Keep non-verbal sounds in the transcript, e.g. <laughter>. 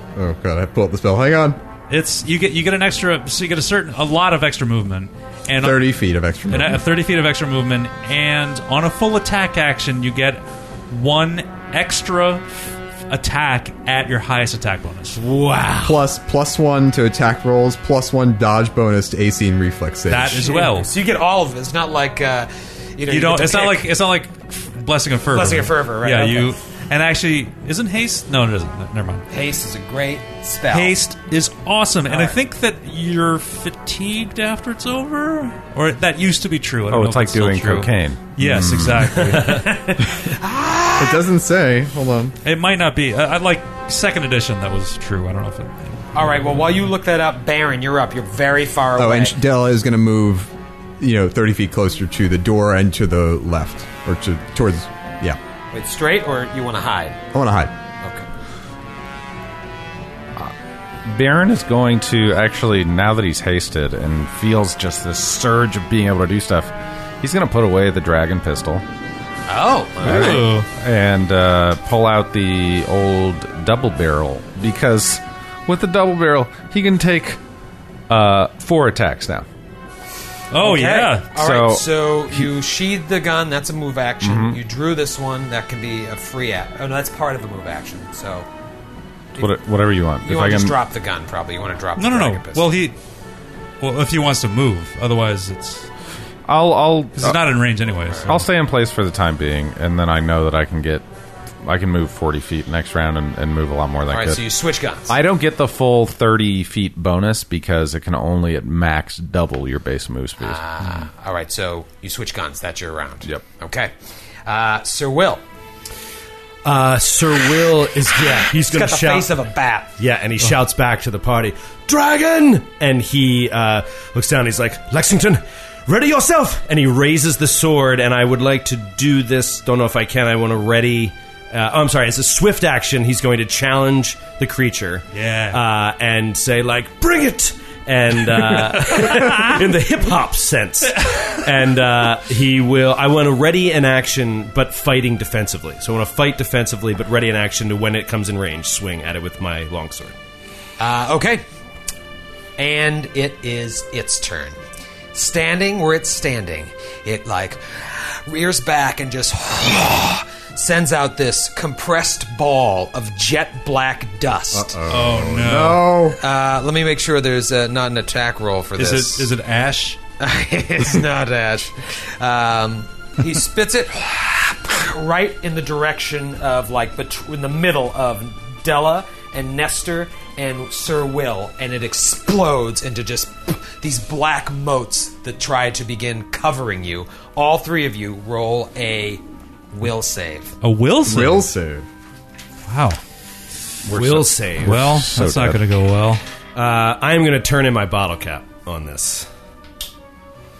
oh god, I pulled up the spell. Hang on, It's you get you get an extra. So you get a certain a lot of extra movement and thirty feet of extra. and a- movement. thirty feet of extra movement. And on a full attack action, you get one extra f- attack at your highest attack bonus. wow. Plus plus one to attack rolls, plus one dodge bonus to AC and reflex saves. That as well. so you get all of it. It's not like uh, you know. You don't. get to It's not pick. like it's not like blessing of fervor. Blessing of fervor, right, Yeah, okay. you. And actually, isn't haste? No, it doesn't. Never mind. haste is a great spell. Haste is awesome, and I Alright. think that you're fatigued after it's over, or that used to be true. I don't Oh, know it's if like still doing true. cocaine. Mm. Yes, <laughs> exactly. it doesn't say. Hold on. it might not be. I, I like second edition. That was true. I don't know if it. All right. Well, while you look that up, Baron, you're up. You're very far Oh, away. and Della is going to move, you know, thirty feet closer to the door and to the left, or to towards. Yeah, Wait, straight or you want to hide? I want to hide. Okay. Baron is going to actually now that he's hasted and feels just this surge of being able to do stuff. He's going to put away the dragon pistol Oh, all right. Ooh. and uh, pull out the old double barrel because with the double barrel he can take uh, four attacks now. Oh Okay. yeah. All right. So- So you sheathed the gun. That's a move action. You drew this one. That can be a free act. Oh no, that's part of a move action. So What, whatever you want. you want to just drop the gun, probably. You want to drop. No, the no, no. dragon pistol. Well, he. Well, if he wants to move, otherwise it's I'll I'll uh, this is not in range anyway. so- I'll stay in place for the time being, and then I know that I can get, I can move forty feet next round and, and move a lot more than all I right. could. So you switch guns. I don't get the full thirty feet bonus because it can only at max double your base move speed. all right. So you switch guns. That's your round. Yep. Okay. Uh, Sir Will. Uh, Sir Will is yeah. He's He's gonna got the shout. face of a bat. yeah, and he shouts back to the party, "Dragon!" And he uh, looks down. He's like, "Lexington, ready yourself!" And he raises the sword. And I would like to do this. Don't know if I can. I want to ready. Uh, oh, I'm sorry. It's a swift action. He's going to challenge the creature. Yeah. Uh, and say like, "Bring it!" And uh, <laughs> in the hip hop sense. And uh, he will. I want to ready in action, but fighting defensively. So I want to fight defensively, but ready in action to when it comes in range, swing at it with my longsword. Uh, okay. And it is its turn. Standing where it's standing, it like rears back and just <sighs> sends out this compressed ball of jet black dust. uh Oh no. Oh, let me make sure there's uh, not an attack roll for Is this. it is it ash? <laughs> it's not Ash. Um, he spits it right in the direction of like between in the middle of Della and Nestor and Sir Will, and it explodes into just these black motes that try to begin covering you. All three of you roll a will save. A Wilson. will save. Wow. will save. Well, that's not going to go well. Uh, I am going to turn in my bottle cap on this.